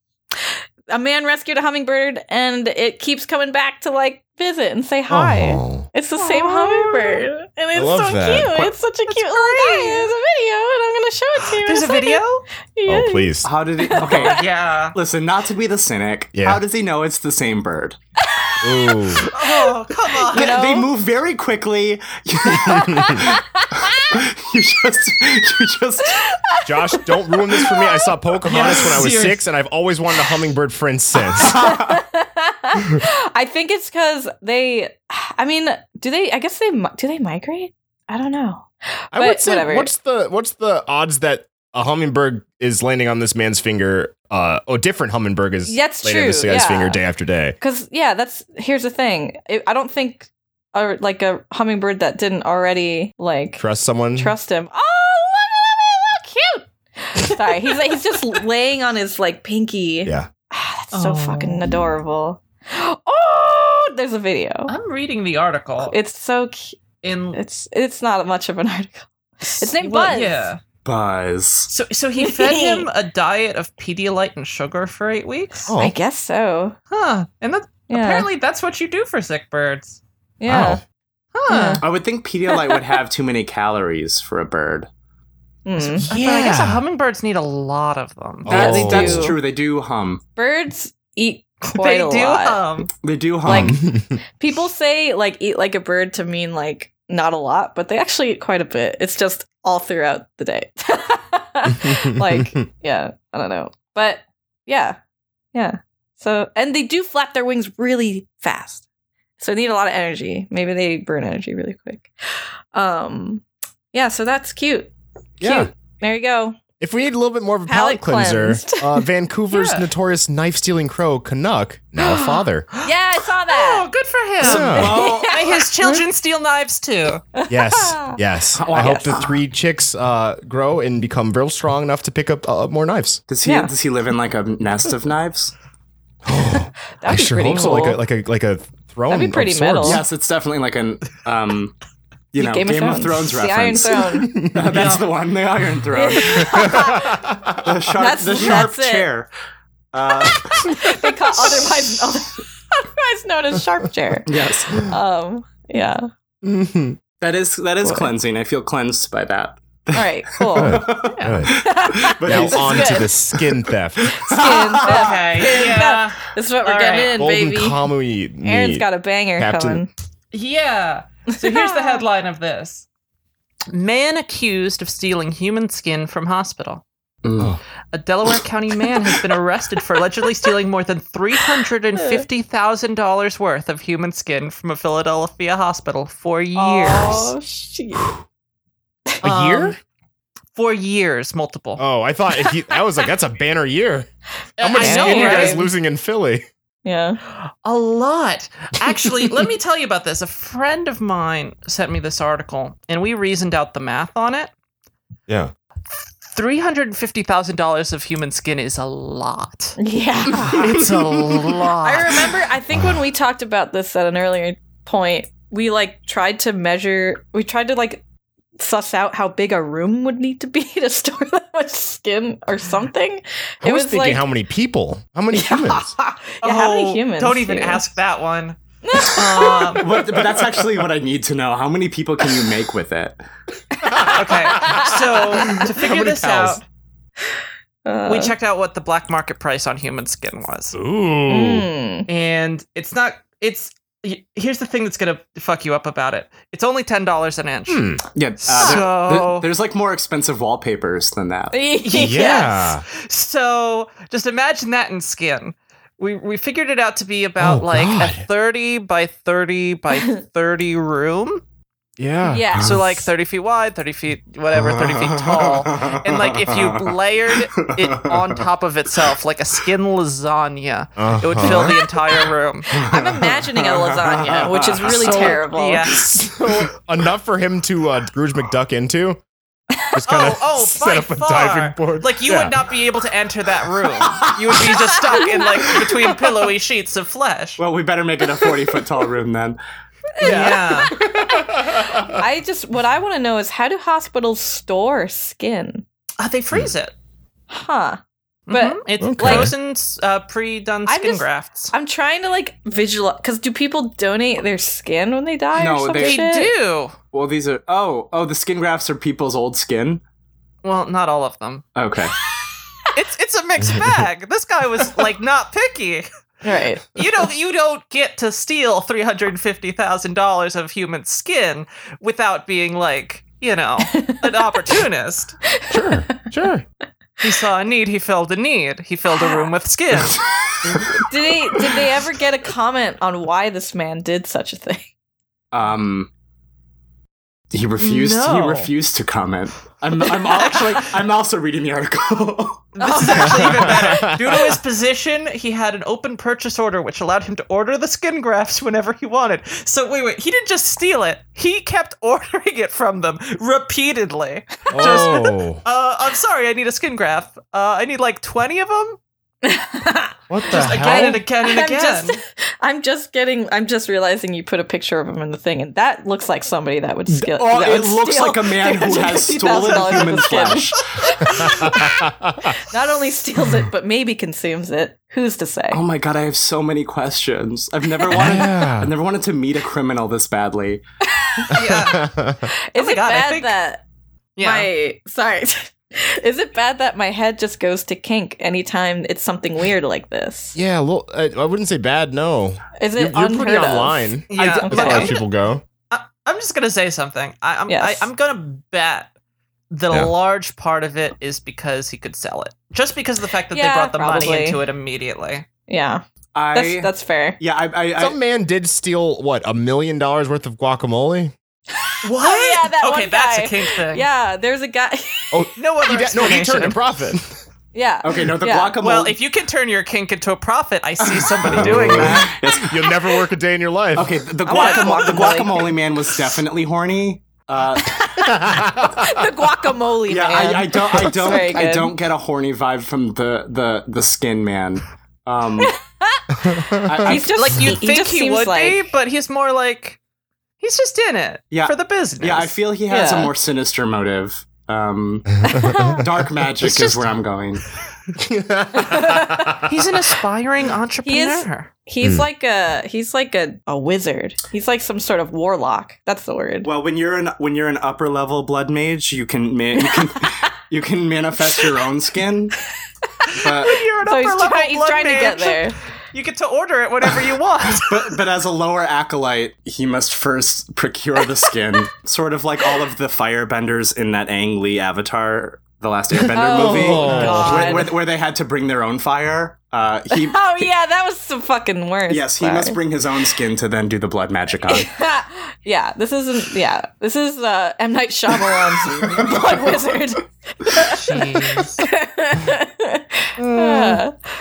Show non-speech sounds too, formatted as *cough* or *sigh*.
A man rescued a hummingbird and it keeps coming back to like visit and say hi. Oh. It's the same hummingbird. And it's love so that. cute. Qu- It's such a cute little guy. There's a video and I'm going to show it to you. in There's a second. video? Yeah. Oh, please. Ah. How did he? Okay, Yeah. *laughs* listen. Not to be the cynic. Yeah. How does he know it's the same bird? Ooh. Oh, come on. You know? They move very quickly. *laughs* you just, you just. Josh, don't ruin this for me. I saw Pocahontas when I was six, and I've always wanted a hummingbird friend since. *laughs* I think it's because they, I mean, do they, I guess they, mi- do they migrate? I don't know. I But would say, whatever. what's the what's the odds that a hummingbird is landing on this man's finger? Uh, oh, different hummingbird is That's landing on this true, guy's yeah. finger day after day. Because, yeah, that's, here's the thing. I I don't think, or like a hummingbird that didn't already, like, Trust someone. trust him. Oh, look, look, look, *laughs* look, cute. Sorry. He's like, he's just laying on his, like, pinky. Yeah. Ah, *sighs* that's so Oh. fucking adorable. Oh, there's a video. I'm reading the article. It's so cute. in It's it's not much of an *laughs* article. It's named Well, Buzz. Yeah. Buzz. So, so he fed him a diet of Pedialyte and sugar for eight weeks. Oh, I guess so. Huh. And that, Yeah. apparently that's what you do for sick birds. Yeah. Huh. I would think Pedialyte would have too many calories for a bird. Mm. I- But I guess the hummingbirds need a lot of them. *laughs* Oh. That's, they that's do. true. They do hum. Birds eat quite They a do lot. hum. They do hum. Like- People say like eat like a bird to mean like not a lot, but they actually eat quite a bit. It's just all throughout the day. *laughs* Um. like yeah, I don't know. But yeah. Yeah. So and they do flap their wings really fast. So they need a lot of energy. Maybe they burn energy really quick. Um yeah, so that's cute. *laughs* yeah. Cute. There you go. If we need a little bit more of a palate, Palate cleanser, cleansed. uh, Vancouver's *laughs* Yeah. notorious knife stealing crow, Canuck, *gasps* now a father. Yeah, I saw Oh, *gasps* that. good for him. Yeah. well, *laughs* *laughs* May his children steal knives too. Yes, yes. Oh, I hope yes. the three chicks uh, grow and become real strong enough to pick up uh, more knives. does he Yeah. does he live in like a nest of knives? That'd I be sure pretty hope cool. so. Like a like a like a throne. That'd be of pretty swords. metal. Yeah. Yes, it's definitely like an um, you know, Game, of, Thrones. the reference. *laughs* Iron Throne. *laughs* that's the one, the *laughs* Iron Throne. the sharp, That's- the sharp that's it. chair. Uh, they call otherwise otherwise known as sharp chair. yes, Um, yeah. Mhm. that is that is What? cleansing. I feel cleansed by that. All right. Cool. Skin Good. *laughs* But Now he's- on to good. the skin *laughs* theft. theft. Okay. yeah. This is what we're All getting right. in, Golden baby. kamui meat. Aaron's got a banger Captain- coming. Yeah. So here's *laughs* the headline of this Man accused of stealing human skin from hospital. Oh. Mm. A Delaware County man has been arrested for allegedly stealing more than $350,000 worth of human skin from a Philadelphia hospital for years. Oh shit. a year? Um, for years, multiple. oh, I thought he, I was like, that's a banner year. How much I know, skin are you guys right? losing in Philly? Yeah. A lot. Actually, let me tell you about this. A friend of mine sent me this article, and we reasoned out the math on it. Yeah. $350,000 of human skin is *laughs* a lot. Yeah. It's a lot. I remember I think when we talked about this at an earlier point, we like tried to measure we tried to like suss out how big a room would need to be *laughs* to store that much skin or something. I It was, was thinking like- how many people, how *laughs* many humans. yeah, how many humans? Oh, Don't even do? ask that one. *laughs* um, But, but that's actually what I need to know. How many people can you make with it? okay. *laughs* So, to figure many this cows? out, Uh, we checked out what the black market price on human skin was. Ooh. *laughs* mm. And it's not, it's, y- here's the thing that's going to fuck you up about it it's only $10 an inch. Hmm. Ah, Yeah, uh, there- So- there- there's like more expensive wallpapers than that. *laughs* Yeah. So just imagine that in skin. We we figured it out to be about Oh, like a God. 30 by *laughs* 30 by 30 room. Yeah. Yeah. So like 30 feet wide, 30 feet whatever, 30 *laughs* feet tall. And like if you layered it on top of itself like a skin lasagna, Uh-huh. it would fill the entire *laughs* room. I'm imagining a lasagna, which is really So- terrible. Yeah. So, *laughs* enough for him to uh, Scrooge McDuck into. Just kind *laughs* Oh, of oh, by set up a far. diving board. Like you Yeah. would not be able to enter that room. You would be just stuck in like between pillowy sheets of flesh. Well, we better make it a 40 foot tall room then. yeah. *laughs* I just what I want to know is how do hospitals store skin? Uh, they freeze it. Huh. But Mhm. it's Okay. frozen, uh, pre-done I'm skin just- grafts. I'm trying to like visualize because do people donate their skin when they die? No, or some they they- shit? do. Well, these are. Oh, oh, the skin grafts are people's old skin? Well, not all of them. Okay. It's it's *laughs* a mixed bag. This guy was like not picky. Right. You don't you don't get to steal three hundred and fifty thousand dollars of human skin without being like you know *laughs* an opportunist. sure, sure. He saw a need. He filled a need. He filled a room with skin. Did they did they ever get a comment on why this man did such a thing? *laughs* Um. He refused. No. He refused to comment. I'm. I'm al- actually. I'm also reading the article. *laughs* This is actually even better. Due to his position, he had an open purchase order, which allowed him to order the skin grafts whenever he wanted. So wait, wait, he didn't just steal it; he kept *laughs* ordering it from them repeatedly. Oh, Uh, I'm sorry, I need a skin graft. Uh, I need like 20 of them what the again and again and I'm *laughs* again. just I'm just getting. I'm just realizing you put a picture of him in the thing, and that looks like somebody that would steal. Oh, that it would looks steal like a man *laughs* who has stolen $350,000 human worth of skin. flesh. Not only steals it, but maybe consumes it. Who's to say? Oh my god, I have so many questions. I've never wanted Yeah. I've never wanted to meet a criminal this badly. yeah. Is Oh my it God, I bad think- that my sorry? *laughs* Is it bad that my head just goes to kink anytime it's something weird like this? *laughs* Yeah, a little, I, I wouldn't say bad. No, Is you're, it you're unheard pretty of? online. Yeah. I- As Okay. far Look, I'm as people *laughs* go, I, I'm just gonna say something. I, I'm Yes. I, I'm gonna bet that Yeah. a large part of it is because he could sell it, just because of the fact that Yeah, they brought the probably. money into it immediately. Yeah, I that's that's fair. yeah, I, I, I some man did steal what a million dollars worth of guacamole. What? Oh, yeah, that okay, one that's guy. a kink thing. Yeah, there's a guy. *laughs* Oh, No other he did- no, he turned a explanation. profit. yeah. Okay, no, the Yeah. guacamole. Well, if you can turn your kink into a profit, I see somebody *laughs* doing that. You'll never work a day in your life. *laughs* okay, the I want guacamole, the guacamole. guacamole man was definitely horny. *laughs* Uh, the guacamole yeah, man. I, I don't, *laughs* I That's don't, very I good. don't get a horny vibe from the the the skin man. *laughs* Um, I- I- He's just Like *laughs* you'd he think just he seems would like be, but he's more like he's just in it Yeah. for the business. yeah, I feel he has a Yeah. more sinister motive. *laughs* Um, dark magic It's is just- where I'm going. he's *laughs* an aspiring entrepreneur. Hmm. he's like a he's like a, a wizard. He's like some sort of warlock. That's the word. Well, when you're an when you're an upper level blood mage, you can ma- you *laughs* can you can manifest your own skin. But You're an *laughs* so he's, upper-level try- he's blood trying to get mage. *laughs* there. You get to order it whenever *laughs* you want. but but as a lower acolyte, he must first procure the skin, *laughs* sort of like all of the firebenders in that Ang Lee Avatar, the last Airbender Oh, movie, God. where, where, where they had to bring their own fire. Uh, *laughs* he Oh yeah, that was the fucking worst. yes, he must bring his own skin to then do the blood *laughs* magic on. Sorry. yeah, this isn't. Yeah, this is uh, M Night Shyamalan's Blood Wizard. Jeez. Uh, *laughs* *laughs*